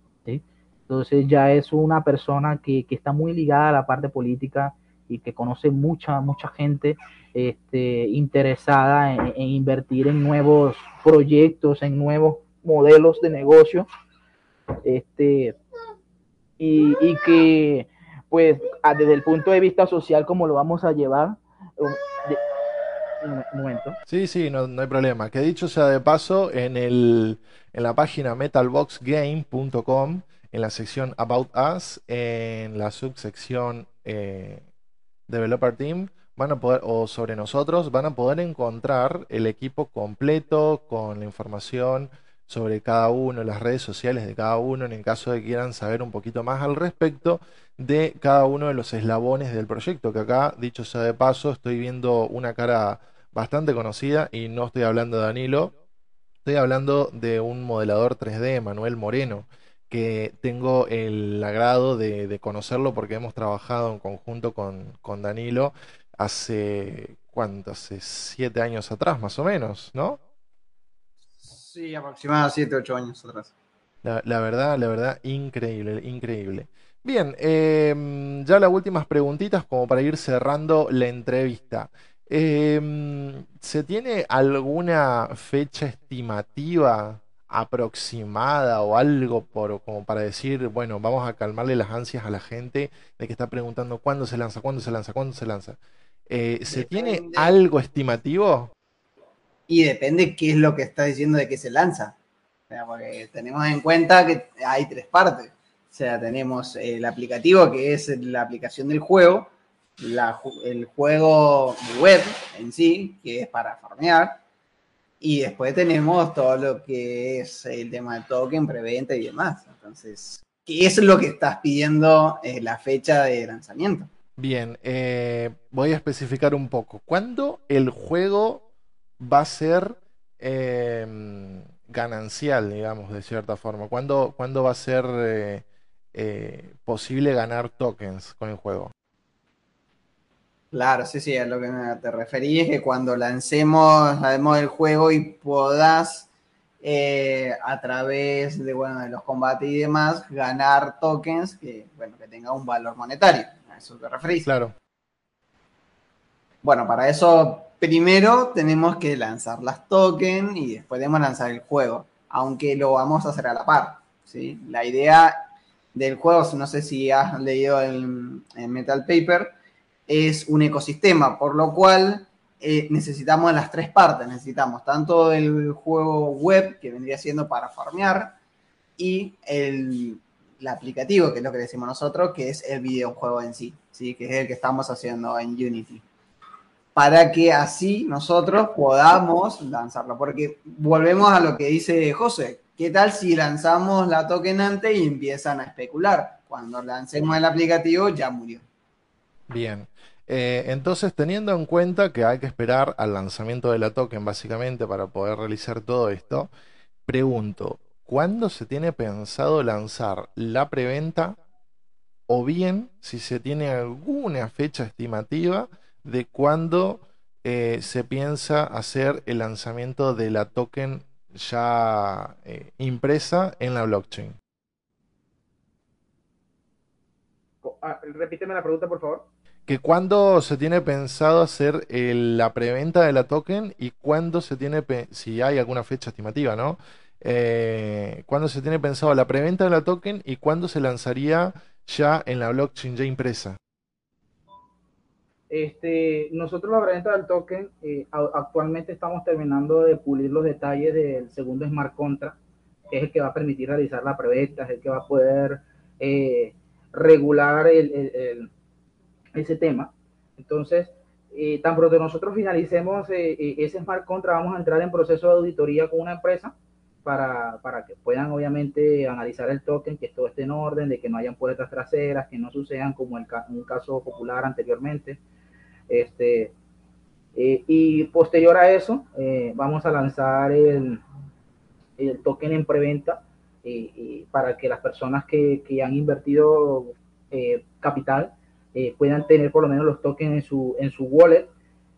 Entonces ya es una persona que, está muy ligada a la parte política y que conoce mucha, mucha gente este, interesada en, invertir en nuevos proyectos, en nuevos modelos de negocio. Este, y, y que, pues, desde el punto de vista social, como lo vamos a llevar, un momento. Sí, sí, no, hay problema. Que dicho sea de paso, en, el, en la página metalboxgame.com, en la sección About Us, en la subsección eh, Developer Team, van a poder, o sobre nosotros, van a poder encontrar el equipo completo con la información sobre cada uno, las redes sociales de cada uno, en el caso de que quieran saber un poquito más al respecto de cada uno de los eslabones del proyecto, que acá, dicho sea de paso, estoy viendo una cara bastante conocida y no estoy hablando de Danilo, estoy hablando de un modelador 3D, Manuel Moreno, que tengo el agrado de, conocerlo porque hemos trabajado en conjunto con, Danilo hace, ¿cuánto? Hace siete años atrás, más o menos, ¿no? Sí, aproximadamente siete, ocho años atrás. La, verdad, la verdad, increíble, increíble. Bien, em, ya las últimas preguntitas como para ir cerrando la entrevista. Em, ¿se tiene alguna fecha estimativa aproximada o algo por, como para decir, bueno, vamos a calmarle las ansias a la gente de que está preguntando cuándo se lanza, cuándo se lanza, cuándo se lanza? Eh, ¿Se tiene algo estimativo? Y depende qué es lo que está diciendo de que se lanza. porque tenemos en cuenta que hay tres partes. O sea, tenemos el aplicativo, que es la aplicación del juego, el juego web en sí, que es para farmear, y después tenemos todo lo que es el tema de token, preventa y demás. Entonces, ¿qué es lo que estás pidiendo en eh, la fecha de lanzamiento? Bien, eh, voy a especificar un poco. ¿Cuándo el juego va a ser em, ganancial, digamos, de cierta forma? ¿Cuándo, ¿cuándo va a ser eh, posible ganar tokens con el juego? Claro, sí, sí, a lo que te referí es que cuando lancemos, el juego y podás eh, a través de, bueno, de los combates y demás ganar tokens que, bueno, que tenga un valor monetario. A eso te referís. Claro. Bueno, para eso primero tenemos que lanzar las tokens y después debemos lanzar el juego, aunque lo vamos a hacer a la par. ¿sí? La idea del juego, no sé si has leído el, el Metal Paper, es un ecosistema, por lo cual eh, necesitamos las tres partes. Necesitamos tanto el juego web, que vendría siendo para farmear, y el, aplicativo, que es lo que decimos nosotros, que es el videojuego en sí, ¿sí? que es el que estamos haciendo en Unity. Para que así nosotros podamos lanzarlo. Porque volvemos a lo que dice José. ¿Qué tal si lanzamos la token antes y empiezan a especular? Cuando lancemos el aplicativo ya murió. Bien. Eh, entonces, teniendo en cuenta que hay que esperar al lanzamiento de la token, básicamente, para poder realizar todo esto, pregunto, ¿cuándo se tiene pensado lanzar la preventa? O bien, si se tiene alguna fecha estimativa de cuándo eh, se piensa hacer el lanzamiento de la token ya eh, impresa en la blockchain. Ah, repíteme la pregunta, por favor que cuándo se tiene pensado hacer la preventa de la token y cuándo se tiene, si hay alguna fecha estimativa, ¿no? Eh, cuándo se tiene pensado la preventa de la token y cuándo se lanzaría ya en la blockchain ya impresa. Este, nosotros la preventa del token eh, actualmente estamos terminando de pulir los detalles del segundo smart contract, que es el que va a permitir realizar la preventa, es el que va a poder eh, regular el ese tema. Entonces, eh, tan pronto nosotros finalicemos eh, eh, ese smart contract, vamos a entrar en proceso de auditoría con una empresa para, para, que puedan obviamente analizar el token, que todo esté en orden, de que no hayan puertas traseras, que no sucedan como el, un caso popular anteriormente. Este, y posterior a eso, vamos a lanzar el, el token en preventa para que las personas que, que han invertido capital eh, puedan tener por lo menos los tokens en su, en su wallet.